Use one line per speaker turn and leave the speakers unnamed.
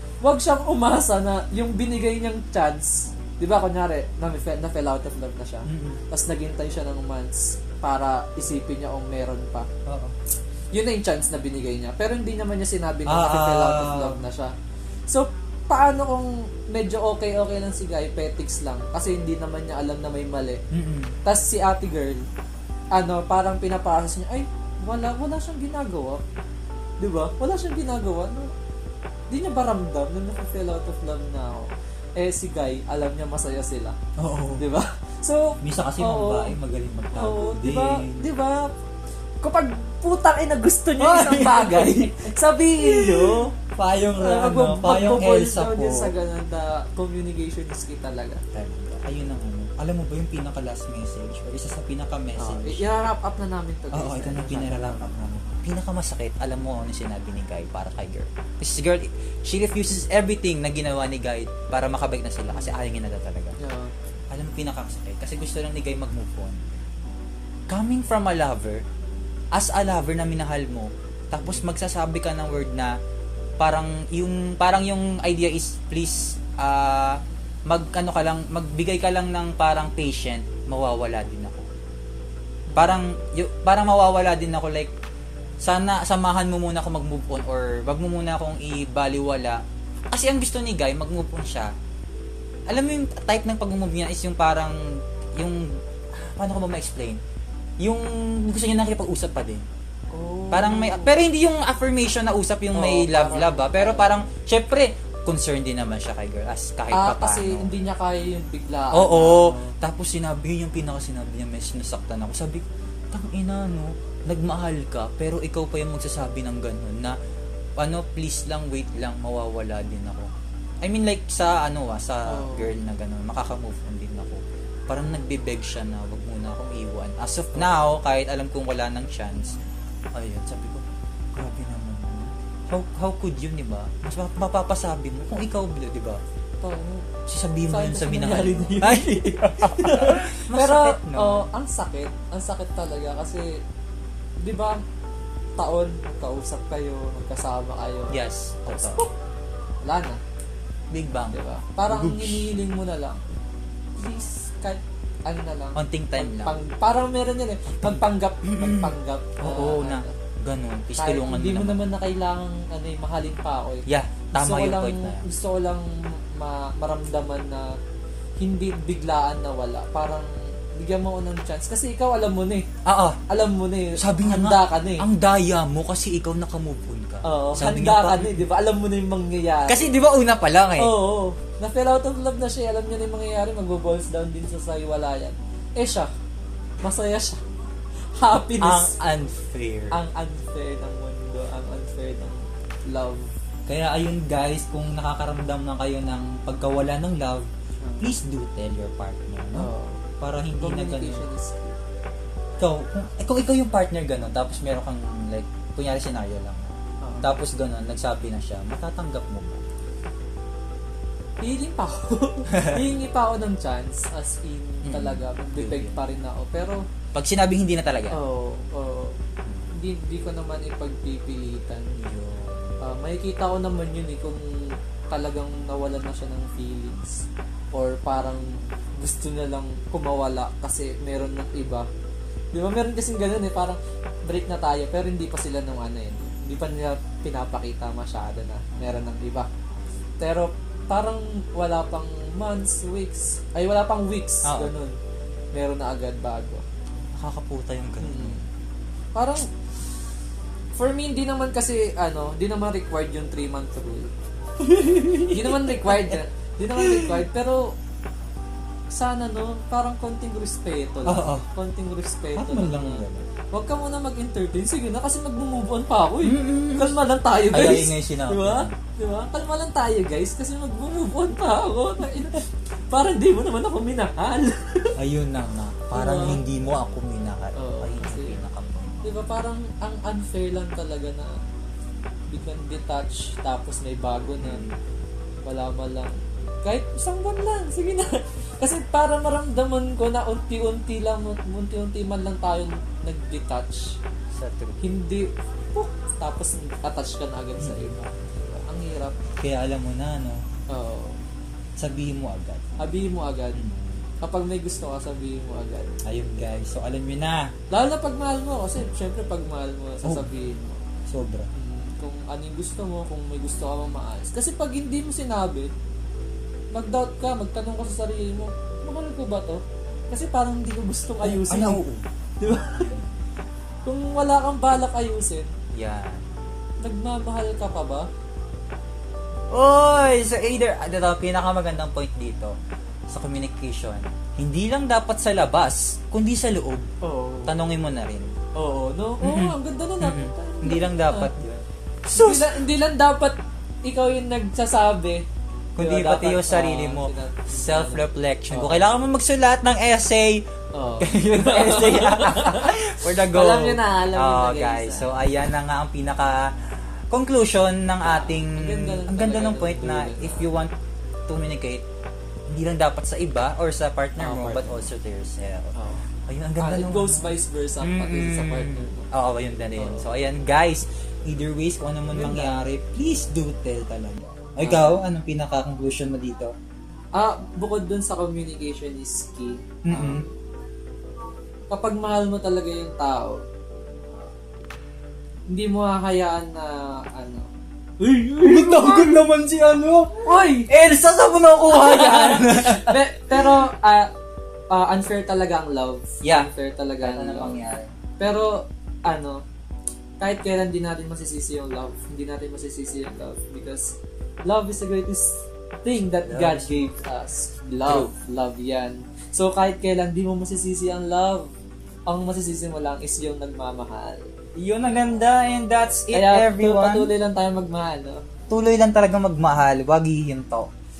wag siyang umasa na yung binigay niyang chance. Di ba, kunyari, nafe- na-fell out of love na siya.
Mm-mm.
Tapos naghintay siya ng months para isipin niya kung meron pa.
Oo.
Yun na yung chance na binigay niya. Pero hindi naman niya sinabi na
Ah,
nafe-fell out
ah,
of
ah.
love na siya. So, paano kung medyo okay-okay lang si Guy, petics lang. Kasi hindi naman niya alam na may mali.
Mm-mm.
Tapos si ate girl, ano, parang pinaparas niya, ay, wala, wala siyang ginagawa. Di ba? Wala siyang ginagawa. No? Di niya ba ramdam na nafe-fell out of love na ako? Eh, si Guy, alam niya masaya sila.
Oo.
Di ba? So,
Misa kasi mga
Oo.
babae magaling magtago
Oo,
din.
di ba? Di ba? Kapag putang ina gusto niyo yung
Ay!
isang bagay, sabihin niyo.
Payong,
Uh,
ano, payong Elsa po.
sa ganun na communication is key talaga.
Talaga. Ayun ang ano. Alam mo ba yung pinaka last message? Or isa sa pinaka
Oh,
message?
i-wrap up na namin to
Ah,
guys. ah.
Oo, ito na yung pinaralanggap namin. Pinakamasakit, alam mo ano sinabi ni Guy para kay girl. Kasi si girl, she refuses everything na ginawa ni Guy para makabalik na sila kasi ayaw niya na talaga.
Yeah.
Alam mo pinakamasakit kasi gusto lang ni Guy mag-move on. Coming from a lover, as a lover na minahal mo, tapos magsasabi ka ng word na parang yung parang yung idea is please ah mag ano ka lang magbigay ka lang ng parang patient mawawala din ako parang yu- parang mawawala din ako like sana samahan mo muna ako mag-move on or wag mo muna akong ibaliwala kasi ang gusto ni guy mag-move on siya alam mo yung type ng pag-move niya is yung parang yung paano ko ba ma-explain yung gusto niya nakikipag-usap pa din
Oh.
Parang may pero hindi yung affirmation na usap yung may
Oo,
love
parang-
love ah. Pero parang syempre concerned din naman siya kay girl as kahit
Ah,
papaano.
kasi hindi niya kaya yung bigla.
Oo. Tapos sinabi yun yung pinaka sinabi niya, medyo nasaktan ako. Sabi ko, tang ina no, nagmahal ka pero ikaw pa yung magsasabi ng ganun na ano, please lang, wait lang, mawawala din ako. I mean like sa ano ah, sa
Oo.
girl na ganun, makaka-move on din ako. Parang nagbe-beg siya na wag muna akong iwan. As of now, kahit alam kong wala ng chance, ayun, sabi ko, grabe naman. no. How, how could you, di ba? Mas map- mapapasabi mo kung ikaw, di ba?
Oo.
Sasabihin mo yun
Saan ko
sa
siya
minahal
nangyari
mo.
na yun?
Ay!
Pero,
Masakit, no?
oh, ang sakit. Ang sakit talaga kasi, di ba, taon, kausap kayo, magkasama kayo.
Yes,
Tapos,
totoo.
pop, wala na.
Big Bang.
Di ba? Parang ang
Goosh.
hinihiling mo na lang, please, kahit ano na lang.
Konting time lang.
magpang- parang meron yan eh. Magpanggap. Magpanggap.
Oo, na.
ano,
Ganun. Please
kahit
tulungan
hindi
mo
mo
naman.
naman na kailangan ano, eh, mahalin pa ako eh.
Yeah,
gusto
tama
ko
yung
lang,
point na yan.
Gusto ko lang ma- maramdaman na hindi biglaan na wala. Parang bigyan mo ako ng chance. Kasi ikaw alam mo na eh.
Ah, ah.
Alam mo na eh.
Sabi niya
handa
nga,
ka na eh.
ang daya mo kasi ikaw nakamove on ka.
Oo,
Sabi
handa
niya pa,
ka na eh. Di ba? Alam mo na yung mangyayari.
Kasi di ba una pa lang eh.
Oo. oo. Na-fell out of love na siya. Alam niya na yung mangyayari. Magbo-balls down din sa sayiwalayan. Eh siya. Masaya siya.
Ang
Happiness.
unfair.
ang unfair ng mundo. Ang unfair ng love.
Kaya ayun guys, kung nakakaramdam na kayo ng pagkawala ng love, please do tell your partner. No?
Hmm. Oo.
Para hindi na ganun.
Communication is key.
ikaw, kung, eh, kung ikaw yung partner ganun, tapos meron kang, like, kunyari scenario lang.
Oo.
Tapos ganun, nagsabi na siya, matatanggap mo ba?
Hihingi pa ako. Hihingi pa ako ng chance. As in,
Mm.
talaga. Mag-depend pa rin ako. Pero,
Pag sinabing hindi na talaga.
oo, oo. Hindi, hindi ko naman ipagpipilitan.
Yun.
Ah, makikita ko naman yun eh kung talagang nawalan na siya ng feelings. Or parang gusto niya lang kumawala kasi meron ng iba. Di ba meron kasing ganun eh, parang break na tayo pero hindi pa sila nung ano eh. Hindi pa nila pinapakita masyado na meron ng iba. Pero parang wala pang months, weeks, ay wala pang weeks,
Oo.
ganun. Meron na agad bago.
Nakakaputa yung ganun.
Mm. Parang, for me, hindi naman kasi, ano, hindi naman required yung 3-month rule. Hindi naman required yan. Hindi naman required, pero, sana, no, parang konting respeto lang.
Oo.
Konting respeto
Paano man lang ganun?
Huwag ka muna mag-entertain. Sige na, kasi mag-move on pa ako eh. Kalma lang tayo, guys.
Ay, ay, ngay sinabi.
Di ba? Di ba? Kalma lang tayo, guys, kasi mag-move on pa ako. parang di mo naman ako minahal.
Ayun na nga. Parang
Oo.
hindi mo ako minahal.
Oo,
Ayun ang
kasi-
pinaka
di ba Diba, parang ang unfair lang talaga na biglang detach tapos may bago na wala ba lang. Kahit isang buwan lang, sige na. Kasi para maramdaman ko na unti-unti lang, unti-unti man lang tayo nag-detach.
sa truth.
Hindi, puk, tapos attach ka na agad sa iba. Ang hirap.
Kaya alam mo na, no?
Oo.
Sabihin mo agad.
Sabihin mo agad.
Hmm.
Kapag may gusto ka, sabihin mo agad.
Ayun guys, so alam nyo na.
Lalo na pag mahal mo, kasi syempre pag mahal mo, sasabihin mo.
Sobra.
Mm, Kung ano yung gusto mo, kung may gusto ka bang maalis. Kasi pag hindi mo sinabi, mag-doubt ka, magtanong ka sa sarili mo, mahal ko ba to? Kasi parang hindi ko gustong ayusin. eh.
Ano? oo.
Di ba? kung wala kang balak ayusin,
Yan.
nagmamahal ka pa ba?
Oy! So either, ito daw, pinakamagandang point dito sa communication. Hindi lang dapat sa labas, kundi sa loob.
Oo.
Tanongin mo na rin.
Oo, no? Oo, ang ganda na namin.
Mm-hmm. Hindi lang dapat yun.
Hindi, lang, hindi lang dapat ikaw yung nagsasabi.
Kundi
Diba,
pati
dapat,
yung sarili
ah,
mo.
tina-
Self-reflection.
Oo.
Kung kailangan mo magsulat ng essay,
Oo.
yun ang essay. For the go.
Alam nyo na, alam nyo na,
Oo, guys.
guys. ah.
So, ayan na nga ang pinaka conclusion ng ating
ang ganda ng
ang ganda
talaga
ng
ng
point na
tulad.
if you want to communicate hindi lang dapat sa iba or sa partner
Oo,
mo
partner.
but also to yourself.
Oo.
Ayun, ang
Ah,
ganda
it
ng-
goes vice versa pati sa
Mm.
partner mo.
Oo, ayun na rin.
Oo.
So, ayan guys, either ways, kung ano man
Yun Mm.
mangyari, please do tell talaga. O, Ikaw, anong pinaka-conclusion mo dito?
Ah, bukod dun sa communication is key. Ah,
Mm-mm.
Kapag mahal mo talaga yung tao, hindi mo hahayaan na ano. Uy!
Nagtagod naman si ano!
Uy!
Elsa, saan mo nakuha yan?
Pe- pero ah, ah, unfair talaga ang love.
Yeah.
Unfair talaga ang
ano
love.
mangyari?
Pero ano, kahit kailan hindi natin masisisi yung love. Hindi natin masisisi yung love because love is the greatest thing that
Love
God
is-
gave us. Love, love yan. So kahit kailan di mo masisisi ang love. Ang masisisi mo lang is yung nagmamahal.
Yun ang ganda and that's it
Kaya
everyone.
patuloy lang tayo magmahal, no?
Tuloy lang talaga magmahal, wag hihinto.